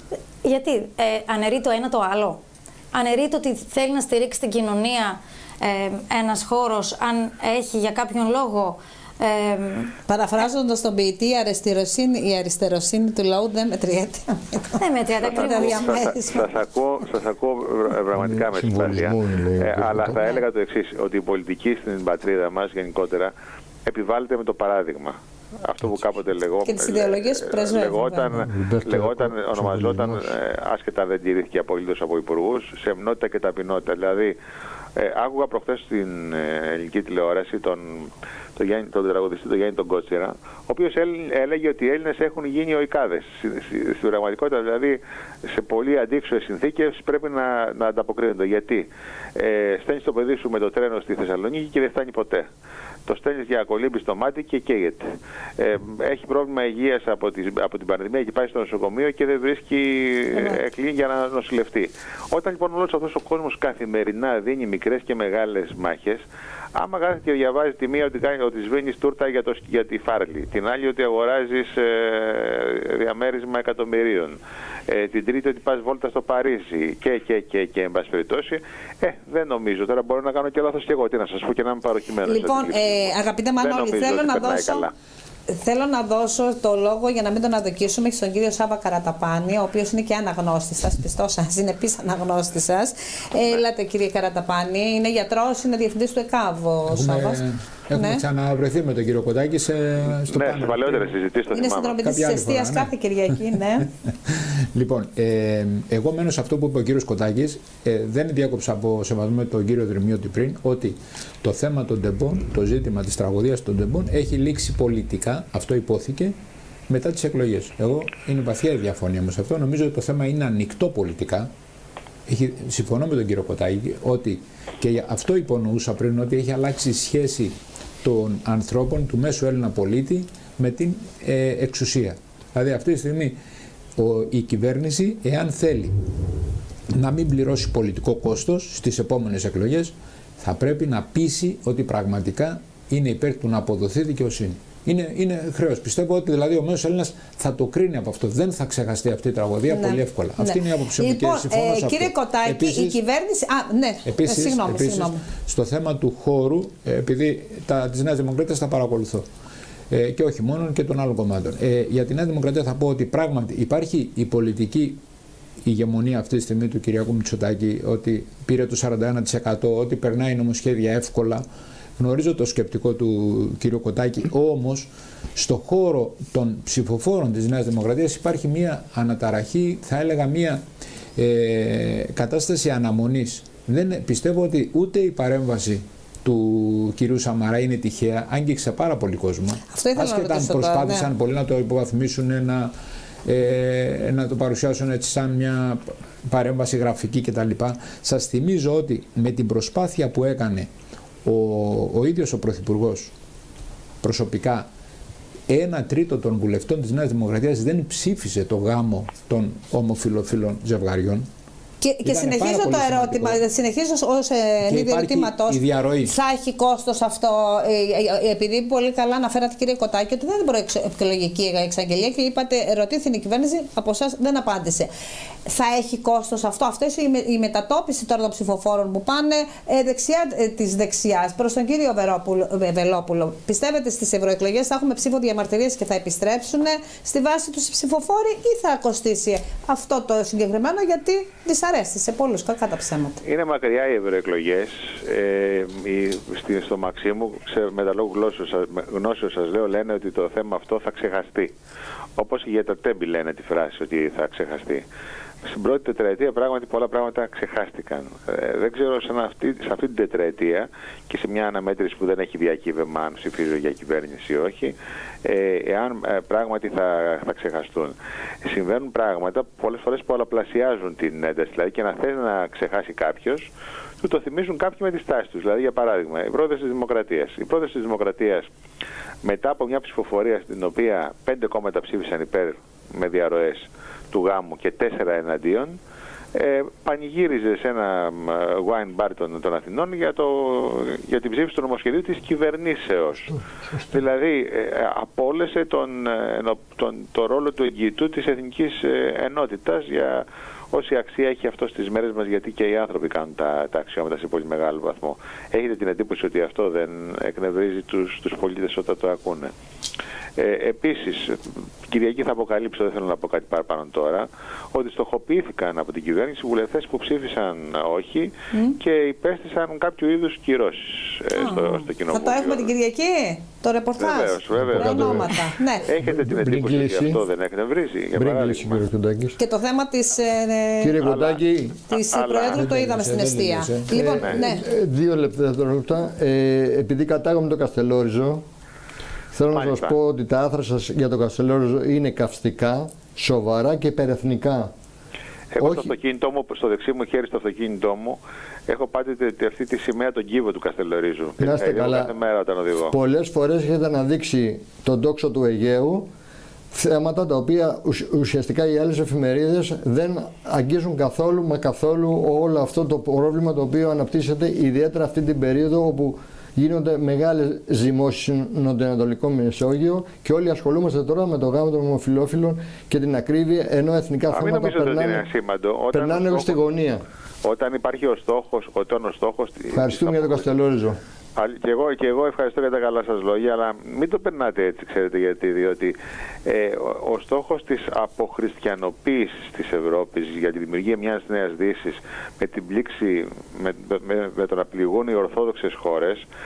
Γιατί ε, αναιρεί το ένα το άλλο; Αναιρεί το ότι θέλει να στηρίξει την κοινωνία ε, ένας χώρος αν έχει για κάποιον λόγο ε, Παραφράζοντας τον ποιητή, η αριστεροσύνη, η αριστεροσύνη του λαού δεν μετριέται. δεν μετριάται Τα ακριβώς. διαμέρισμα. Σας ακούω, σας ακούω πρα- πραγματικά με συμπάθεια. Συμβολισμό, λέει, Ε, αυτό αλλά το- θα έλεγα το εξής ότι η πολιτική στην πατρίδα μας γενικότερα επιβάλλεται με το παράδειγμα. Αυτό που κάποτε λεγό, Και τις ιδεολογίες που ε, πρεσβεύουν, λεγόταν, βέβαια. Λιμπέρτα, λεγόταν, ονομαζόταν, συμβολισμός. ε, άσχετα δεν τηρήθηκε απολύτως από υπουργούς, σεμνότητα και ταπεινότητα. Δηλαδή, ε, άκουγα προχθές στην ε, ελληνική τηλεόραση τον, τον, Γιάννη, τον τραγουδιστή τον Γιάννη τον Κότσιρα, ο οποίος έλ- έλεγε ότι οι Έλληνες έχουν γίνει οικάδες. Στη- στη- Στην πραγματικότητα δηλαδή σε πολύ αντίξωες συνθήκες πρέπει να, να ανταποκρίνονται. Γιατί ε, στέλνεις το παιδί σου με το τρένο στη Θεσσαλονίκη και δεν φτάνει ποτέ. Το στέλνεις για ακολύμπη στο μάτι και καίγεται. Ε, έχει πρόβλημα υγείας από, τη- από την πανδημία και πάει στο νοσοκομείο και δεν βρίσκει ε, κλίνη για να νοσηλευτεί. Όταν λοιπόν όλος αυτός ο κόσμος καθημερινά δίνει μικρές και μεγάλες μάχες, Άμα κάθεται και διαβάζει τη μία ότι, κάνει, ότι σβήνεις τούρτα για, το, για τη φάρλη, την άλλη ότι αγοράζεις ε, διαμέρισμα εκατομμυρίων, ε, την τρίτη ότι πας βόλτα στο Παρίσι και, και, και, και, εν πάση περιπτώσει, ε, δεν νομίζω. Τώρα μπορώ να κάνω και λάθος και εγώ. Τι να σας πω και να είμαι παροχημένος. Λοιπόν, ε, αγαπητέ Μανώλη, θέλω να δώσω. Καλά. Θέλω να δώσω το λόγο για να μην τον αδοκίσουμε στον κύριο Σάβα Καραταπάνη, ο οποίος είναι και αναγνώστης σας, πιστό σας, είναι επίσης αναγνώστης σας. Έλατε, κύριε Καραταπάνη, είναι γιατρός, είναι διευθυντής του ΕΚΑΒ ο Σάβας. Έχουμε ναι. ξαναβρεθεί με τον κύριο Κοντάκη σε, στο ναι, σε παλαιότερες συζητήσεις. Είναι συνδρομητή της αιστεία ναι. κάθε Κυριακή, ναι. λοιπόν, ε, εγώ μένω σε αυτό που είπε ο κύριος Κοντάκης. Ε, δεν διάκοψα από σεβασμό με τον κύριο Δρυμιώτη πριν ότι το θέμα των τεμπών, το ζήτημα της τραγωδίας των τεμπών έχει λήξει πολιτικά. Αυτό υπόθηκε μετά τις εκλογές. Εγώ είναι βαθιά η διαφωνία μου σε αυτό. Νομίζω ότι το θέμα είναι ανοιχτό πολιτικά. Έχει, συμφωνώ με τον κύριο Κοτάκη ότι και αυτό υπονοούσα πριν ότι έχει αλλάξει σχέση των ανθρώπων, του μέσου Έλληνα πολίτη με την ε, εξουσία. Δηλαδή αυτή τη στιγμή ο, η κυβέρνηση, εάν θέλει να μην πληρώσει πολιτικό κόστος στις επόμενες εκλογές, θα πρέπει να πείσει ότι πραγματικά είναι υπέρ του να αποδοθεί δικαιοσύνη. Είναι, είναι χρέος. Πιστεύω ότι δηλαδή ο μέσος Έλληνας θα το κρίνει από αυτό. Δεν θα ξεχαστεί αυτή η τραγωδία ναι. πολύ εύκολα. Ναι. Αυτή είναι η άποψή μου λοιπόν, και συμφωνώ ε, Κύριε Κοτάκη, επίσης, η κυβέρνηση. Α, ναι, επίσης, ε, συγγνώμη, επίσης, συγγνώμη. Στο θέμα του χώρου, ε, επειδή τα, τις Νέες Δημοκρατίες τα παρακολουθώ. Ε, και όχι μόνο και των άλλων κομμάτων. Ε, για τη Νέα Δημοκρατία θα πω ότι πράγματι υπάρχει η πολιτική ηγεμονία αυτή τη στιγμή του Κυριακού Μητσοτάκη ότι πήρε το 41% ότι περνάει νομοσχέδια εύκολα Γνωρίζω το σκεπτικό του κ. Κοτάκη, όμως στο χώρο των ψηφοφόρων της Νέας Δημοκρατίας υπάρχει μια αναταραχή, θα έλεγα μια ε, κατάσταση αναμονής. Δεν, πιστεύω ότι ούτε η παρέμβαση του κυρίου Σαμαρά είναι τυχαία, άγγιξε πάρα πολύ κόσμο. Αυτό ήθελα Άσχετα αν προσπάθησαν ναι. πολλοί να το υποβαθμίσουν, να, ε, να το παρουσιάσουν έτσι σαν μια παρέμβαση γραφική κτλ. Σας θυμίζω ότι με την προσπάθεια που έκανε ο, ο ίδιος ο Πρωθυπουργός προσωπικά ένα τρίτο των βουλευτών της Νέας Δημοκρατίας δεν ψήφισε το γάμο των ομοφιλοφίλων ζευγαριών και, και συνεχίζω το ερώτημα, συνεχίζω ως ε, ερωτήματος. Θα έχει κόστος αυτό, ε, ε, επειδή πολύ καλά αναφέρατε κύριε Κοτάκη ότι δεν είναι προεκλογική εξαγγελία και είπατε, ρωτήθηκε η κυβέρνηση, από εσάς δεν απάντησε. Θα έχει κόστος αυτό, αυτή η, μετατόπιση τώρα των ψηφοφόρων που πάνε ε, δεξιά ε, της δεξιάς προς τον κύριο Βελόπουλο. Πιστεύετε στις ευρωεκλογές θα έχουμε ψήφο διαμαρτυρίες και θα επιστρέψουν στη βάση τους οι ή θα κοστίσει αυτό το συγκεκριμένο γιατί δυσαρέστη σε πολλούς, κακά τα ψέματα. Είναι μακριά οι ευρωεκλογές. Ε, στο Μαξίμου, με τα λόγου γνώσεως σας λέω, λένε ότι το θέμα αυτό θα ξεχαστεί. Όπως για τα τέμπη λένε τη φράση ότι θα ξεχαστεί. Στην πρώτη τετραετία πράγματι πολλά πράγματα ξεχάστηκαν. Ε, δεν ξέρω σε αυτή, σε αυτή την τετραετία και σε μια αναμέτρηση που δεν έχει διακύβευμα αν ψηφίζω για κυβέρνηση ή όχι, ε, εάν ε, πράγματι θα, θα ξεχαστούν. Συμβαίνουν πράγματα που πολλές φορές πολλαπλασιάζουν την ένταση. Δηλαδή και να θέλει να ξεχάσει κάποιος, του το θυμίζουν κάποιοι με τη στάση τους. Δηλαδή, για παράδειγμα, η πρόταση της Δημοκρατίας. Η πρόταση της Δημοκρατίας μετά από μια ψηφοφορία στην οποία πέντε κόμματα ψήφισαν υπέρ με διαρροές του γάμου και τέσσερα εναντίον, ε, πανηγύριζε σε ένα wine bar των, των Αθηνών για, το, για την ψήφιση του νομοσχεδίου της κυβερνήσεως. Δηλαδή ε, απόλυσε τον, ε, τον, το ρόλο του εγγυητού της εθνικής ε, ενότητας για όση αξία έχει αυτός στις μέρες μας γιατί και οι άνθρωποι κάνουν τα, τα αξιώματα σε πολύ μεγάλο βαθμό. Έχετε την εντύπωση ότι αυτό δεν εκνευρίζει τους, τους πολίτες όταν το ακούνε; Ε, Επίσης, Κυριακή θα αποκαλύψω, δεν θέλω να πω κάτι παραπάνω τώρα, ότι στοχοποιήθηκαν από την κυβέρνηση βουλευτές που ψήφισαν όχι και υπέστησαν κάποιο είδους κυρώσεις ε, στο, στο κοινοβούλιο. Θα το έχουμε την Κυριακή, το ρεπορτάζ. Βεβαίως, βέβαια. Ονόματα. ναι. Έχετε την εντύπωση ότι αυτό δεν εκνευρίζει. Για παράδειγμα. Και το θέμα της. Ε, κύριε Κοντάκη. Της Προέδρου το είδαμε στην αιστεία. Λοιπόν, ναι. ναι. Δύο λεπτά. Επειδή κατάγομαι το Καστελόριζο, Θέλω να σας πω ότι τα άθρα σας για τον Καστελόριζο είναι καυστικά, σοβαρά και υπερεθνικά. Εγώ Όχι... στο αυτοκίνητό μου, στο δεξί μου χέρι στο αυτοκίνητό μου, έχω πάντοτε αυτή τη σημαία τον κύβο του Καστελορίζου. Να είστε καλά. Κάθε μέρα όταν οδηγώ. Πολλές φορές έχετε αναδείξει τον τόξο του Αιγαίου θέματα τα οποία ουσιαστικά οι άλλες εφημερίδες δεν αγγίζουν καθόλου μα καθόλου όλο αυτό το πρόβλημα το οποίο αναπτύσσεται ιδιαίτερα αυτή την περίοδο όπου γίνονται μεγάλες ζυμώσεις στο νοτιοανατολικό Μεσόγειο και όλοι ασχολούμαστε τώρα με το γάμο των ομοφυλόφιλων και την ακρίβεια, ενώ εθνικά θέματα περνάνε, περνάνε στη γωνία. Όταν υπάρχει ο στόχος, όταν ο στόχο. Ευχαριστούμε για τον Καστελόριζο. Και εγώ, και εγώ ευχαριστώ για τα καλά σας λόγια, αλλά μην το περνάτε έτσι, ξέρετε γιατί, διότι ε, ο, ο στόχος της αποχριστιανοποίησης της Ευρώπης για τη δημιουργία μιας νέας δύσης με την πλήξη, με, με, με το να πληγούν οι ορθόδοξες χώρες,